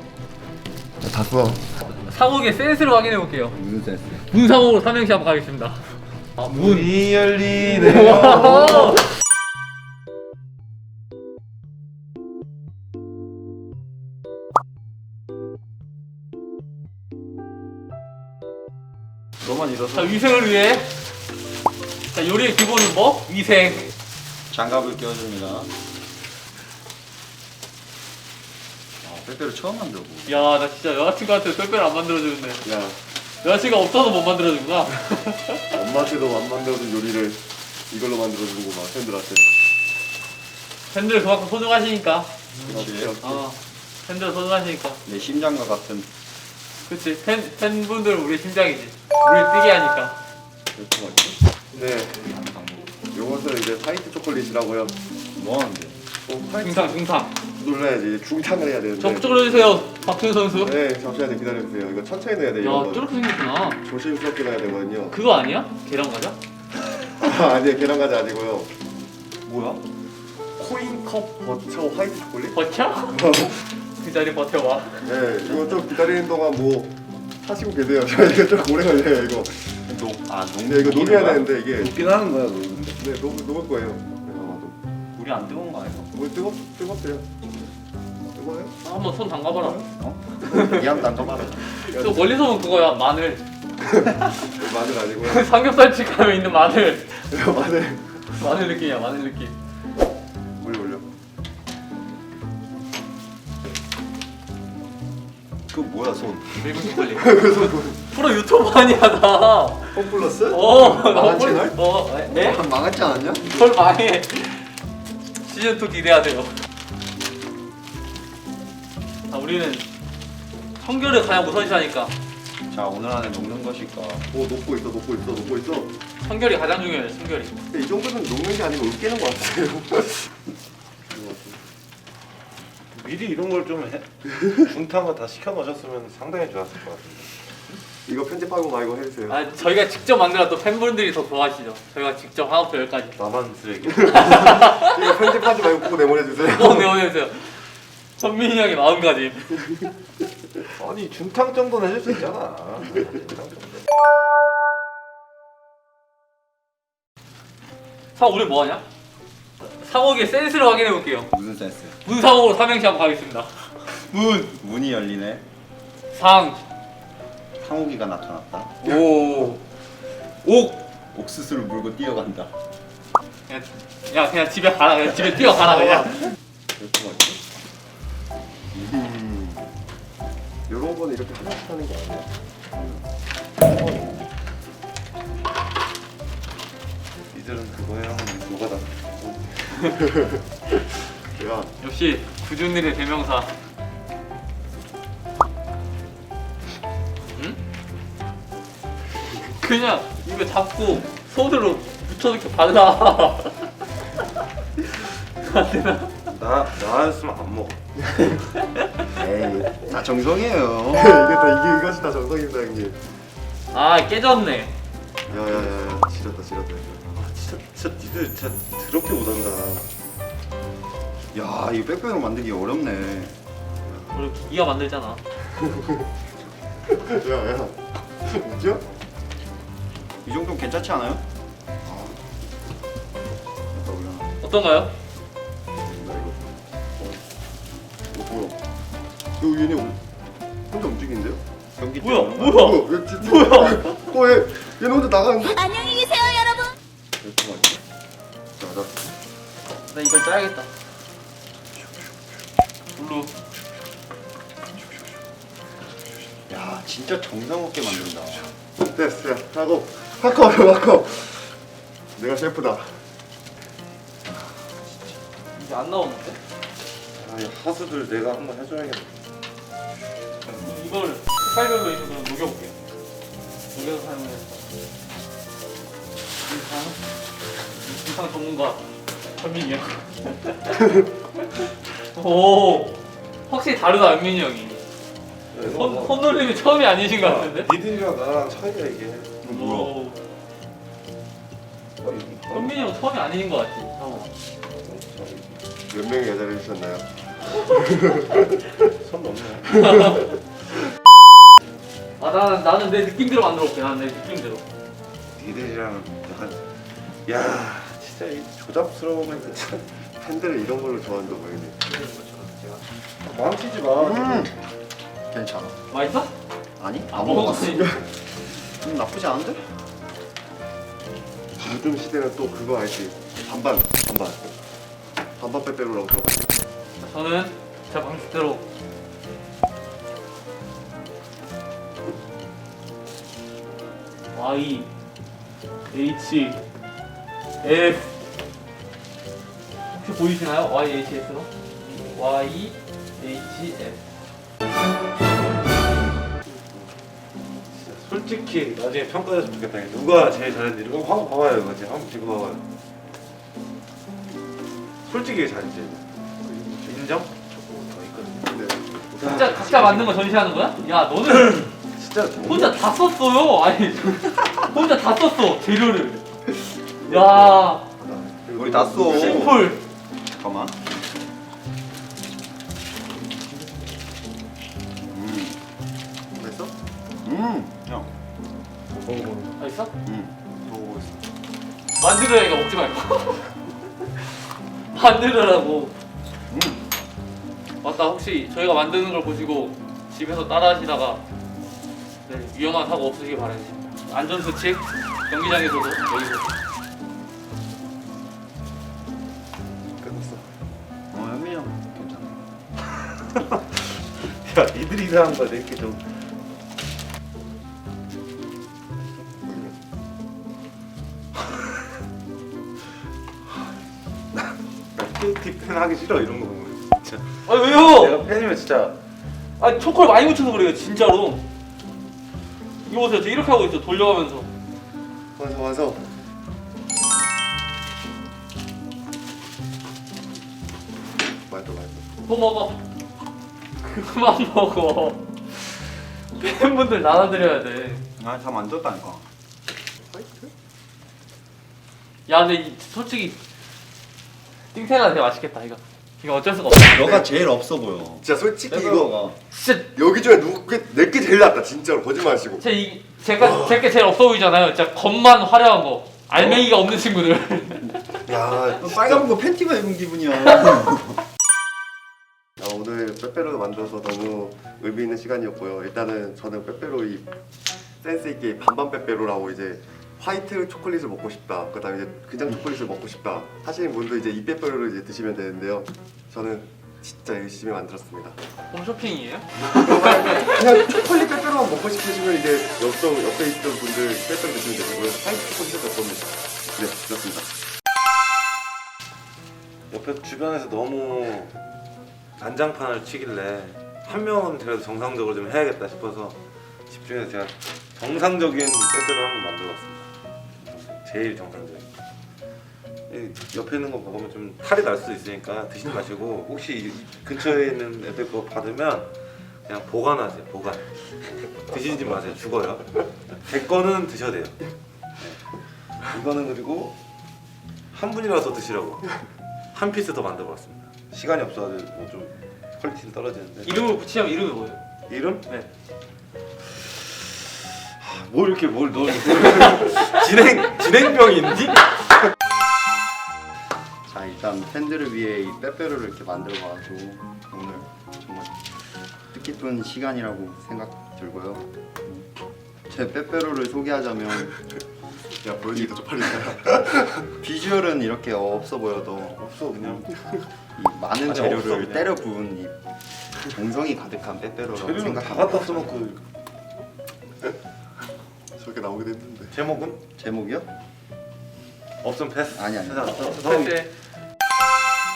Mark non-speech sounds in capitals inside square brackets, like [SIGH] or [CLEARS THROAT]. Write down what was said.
다 써. 상욱의 센스를 확인해 볼게요. 무슨 센스? 문상욱으로 삼행시 한번 가겠습니다. 아, 문. 문이 열리네요. [LAUGHS] 와. 너만 자 일어서 위생을 위해 자 요리의 기본은 뭐? 위생. 장갑을 끼워줍니다. 아, 빼빼로 처음 만들고. 야 나 진짜 여자친구한테 빼빼를 안 만들어주는데 야, 여자친구가 없어서 못 만들어주구나. [LAUGHS] 엄마한테도 안 만들어준 요리를 이걸로 만들어주는구만, 팬들한테. 팬들 그만큼 소중하시니까. 그렇지. 어 팬들 소중하시니까. 내 심장과 같은 그치 팬 팬분들 우리 심장이지. 우리 뛰게 하니까. 이렇게 뭐지? 네, 요것은 이제 화이트 초콜릿이라고요. 뭐 하는데? 어, 화이트 중탕 중탕. 눌러야지. 중탕을 해야 되는데. 적극적으로 해주세요 박준 선수. 네, 잠시만요. 기다려주세요. 이거 천천히 넣어야 돼요. 야 이거. 저렇게 생겼구나. 조심스럽게 넣어야 되거든요. 그거 아니야? 계란 과자? [LAUGHS] 아, 아니에요. 계란 과자 아니고요. 뭐야? 코인컵 버터 화이트 초콜릿? 버텨? [LAUGHS] 그 자리 버텨봐. 네, 이거 좀 기다리는 동안 뭐 하시고 계세요. [LAUGHS] 저 이거 좀 오래 걸려요, 이거. 녹, 아, 녹, 네, 이거 녹여야 되는데 이게 녹긴 하는 거야, 녹는데. 네, 녹, 녹을 거예요. 네, 아마도. 물이 안 뜨거운 거 아니야? 뭐 뜨거? 뜨겁대요. 뜨거워요? 아, 한번 손 담가봐라. 어? [LAUGHS] 이한 담가봐라. 또 멀리서 보면 그거야 마늘. [LAUGHS] 마늘 아니고요. [LAUGHS] 삼겹살집 가면 있는 마늘. 마늘. 마늘 느낌이야 마늘 느낌. 올려 올려. 그 뭐야, 손? 밀고 초콜릿. 프로 유튜버 아니야 나. 홈플러스? 어. 망한 나 채널? 어. 네? 망했지 않았냐? 헐 망해. 시즌 2 기대하세요. 자 우리는 청결을 가장 우선시하니까 자, 오늘 안에 녹는 것일까? 오 녹고 있어, 녹고 있어, 녹고 있어. 청결이 가장 중요해 청결이. 근데 이 정도는 녹는 게 아니고 으깨는 것 같아요. [LAUGHS] 미리 이런 걸 좀 중탕을 다 시켜 놓으셨으면 상당히 좋았을 것 같은데. 이거 편집하고 말고 해주세요. 아 저희가 직접 만들었던 팬분들이 더 좋아하시죠. 저희가 직접 하나부터 열까지. 나만 쓰레기. [LAUGHS] 이거 편집하지 말고 꼭 내보내주세요. 어, 네, 오네오세요. 선민이 형의 마음가짐. 아니 중탕 정도는 해줄 수 있잖아. 중탕 정도. 상 우리 뭐 하냐? 상욱의 센스를 확인해 볼게요. 무슨 센스? 문상욱으로 삼행시 한번 가겠습니다. 문, 문이 열리네. 상, 상욱이가 나타났다. 오, 옥. 옥수수를 물고 뛰어간다. 그냥, 야 그냥 집에 가라. 그냥 집에 뛰어가라 그냥. 뭐 이런 거는 이렇게 하나씩 하는 게 아니야. 이들은 그거에 하면 누가 다. [LAUGHS] 야, 역시 구준일의 대명사. 응? 그냥 이거 잡고 손으로 묻혀놓게 발라. [LAUGHS] 안 되나? 나 나였으면 안 먹어. 에이, 다 정성이에요. [LAUGHS] 이게 다 이게 이것이 다 정성입니다, 형님. 아 깨졌네. 야야야, 지렸다, 지렸다. 아, 진짜 진짜 니들 진짜 더럽게 못한다. 야, 이 빼빼로 만들기 어렵네. 우리 기가 만들잖아. [LAUGHS] 야야, 웃겨? 이 정도면 괜찮지 않아요? 아. 어떤가요? 너 얘네 오- 혼자 움직이는데요? 경기 뭐야? 때문에. 뭐야? 왜 진짜? 뭐야? 어, 얘 얘는 혼자 나가는데? 안녕히 계세요, 여러분. 말이야. 자, 나 나 이걸 짜야겠다. 물로. 야, 진짜 정성 없게 만든다. 됐어, 야, 하고 하고 하고. 내가 셰프다. 이제 안 나오는데? 아, 하수들 내가 한번 해줘야겠다. 이걸 색깔별로 이거 그럼 녹여볼게. 녹여서 사용해서. 이상 이상 전문가 현민이 형. [LAUGHS] 오 확실히 다르다 현민이 형이. 손, 손놀림이 처음이 아니신 것 같은데? 니들이랑 나랑 차이가 이게. 오, 현민이 형 처음이 아닌 것 같지. 참. 몇 명의 여자를 주셨나요? 손 넘네. 아 나는 나는 내 느낌대로 만들어 볼게. 나는 내 느낌대로. 니들이랑 약간 야 진짜 이 조잡스러우면 진짜 팬들을 이런 걸로 좋아한다고 해야 망치지 마. 음 괜찮아 맛있어? 아니 아안 먹어봤어 먹었지. 음, 나쁘지 않은데? 요즘 시대는 또 그거 알지? 반반, 반반. 반반 빼빼로라고 들어봤지? 저는 제 방식대로 Y H F 혹시 보이시나요? Y H F로? Y H F 솔직히 나중에 평가했으면 좋겠다. 이게 누가 제일 잘했는지 이거 한번 봐봐요. 이거 지금 한번 지금 봐봐요. 솔직히 잘했지. 인정? 네. 진짜 각자 만든 거 전시하는 거야? 야 너는 [CLEARS THROAT] 혼자 다 썼어요. 아니 [LAUGHS] 혼자 다 썼어 재료를. 야. 우리 다 써. 심플. 잠깐만. 음, 됐어? 음, 형, 맛있어? 음, 먹어보겠어. 만들으라니까 먹지 말고. [LAUGHS] 만들으라고. 음. 맞다 혹시 저희가 만드는 걸 보시고 집에서 따라 하시다가 네, 위험한 사고 없으시길 바라겠습니다 안전수칙 경기장에서도 여기서 끝났어. 어, 현민이 형 괜찮아. [LAUGHS] 야 니들이 이상한 거야 이렇게 좀. 나 KT 팬 하기 싫어 이런 거 보면 진짜. 아 왜요? 내가 팬이면 진짜 아니 초콜 많이 묻혀서 그래요 진짜로 이거 보세요 저 이렇게 하고 있어 돌려가면서 완성, 완성. 맛있어, 맛있어. 또 먹어 그만 먹어 팬분들 나눠드려야 돼야 아, 다 만졌다니까. 화이트? 근데 이- 솔직히 띵테가 되게 맛있겠다 이거 이거 어쩔 수가 없어 너가 제일 없어 보여. 진짜 솔직히 이거. 진짜 여기 중에 누구 내게 제일 낫다 진짜로 거짓말 하시고. 제 이, 제가 제게 제일 없어 보이잖아요 진짜 겉만 화려한 거 알맹이가 없는 친구들 [LAUGHS] 야, 너 빨간 거 팬티만 입은 기분이야. [LAUGHS] 아, 오늘 빼빼로를 만들어서 너무 의미 있는 시간이었고요. 일단은 저는 빼빼로 이 센스 있게 반반 빼빼로라고 이제 화이트 초콜릿을 먹고 싶다. 그다음에 이제 그냥 초콜릿을 먹고 싶다. 하시는 분도 이제 이 빼빼로를 이제 드시면 되는데요. 저는 진짜 열심히 만들었습니다. 홈쇼핑이에요? 그냥 초콜릿 빼빼로만 먹고 싶으시면 이제 옆서 옆에 있던 분들 빼빼로 드시면 되고요. 화이트 초콜릿을 될 겁니다. 네, 그렇습니다. 옆에 주변에서 너무 난장판을 치길래 한 명은 그래도 정상적으로 좀 해야겠다 싶어서 집중해서 제가 정상적인 세트를 한번 만들어봤습니다. 제일 정상적인. 이 옆에 있는 거 먹으면 좀 탈이 날 수도 있으니까 드시지 마시고 혹시 이 근처에 있는 애들 거 받으면 그냥 보관하세요. 보관. [LAUGHS] 드시지 마세요. 죽어요. 제 거는 드셔도 돼요. 네. 이거는 그리고 한 분이라도 드시라고 한 피스 더 만들어봤습니다. 시간이 없어가지고 뭐좀 퀄리티는 떨어지는데 이름을 붙이면 이름이 뭐예요? 이름? 네. 하, 뭘 이렇게 뭘 넣어 [LAUGHS] 진행 진행병인지? [LAUGHS] 자, 일단 팬들을 위해 이 빼빼로를 이렇게 만들어 봐가지고 오늘 정말 뜻깊은 시간이라고 생각 들고요. 음, 제 빼빼로를 소개하자면 야 보여주기도 쪽팔린다. [LAUGHS] 비주얼은 이렇게 없어 보여도 없어 그냥 이 많은 아, 재료를 없어, 그냥. 때려 부은 이 정성이 가득한 빼빼로라고 재료는 다 생각합니다. 갖다 써놓고 저렇게 나오기도 했는데. 제목은 제목이요? 없으면 패스. 아니, 아니. 세상, 네.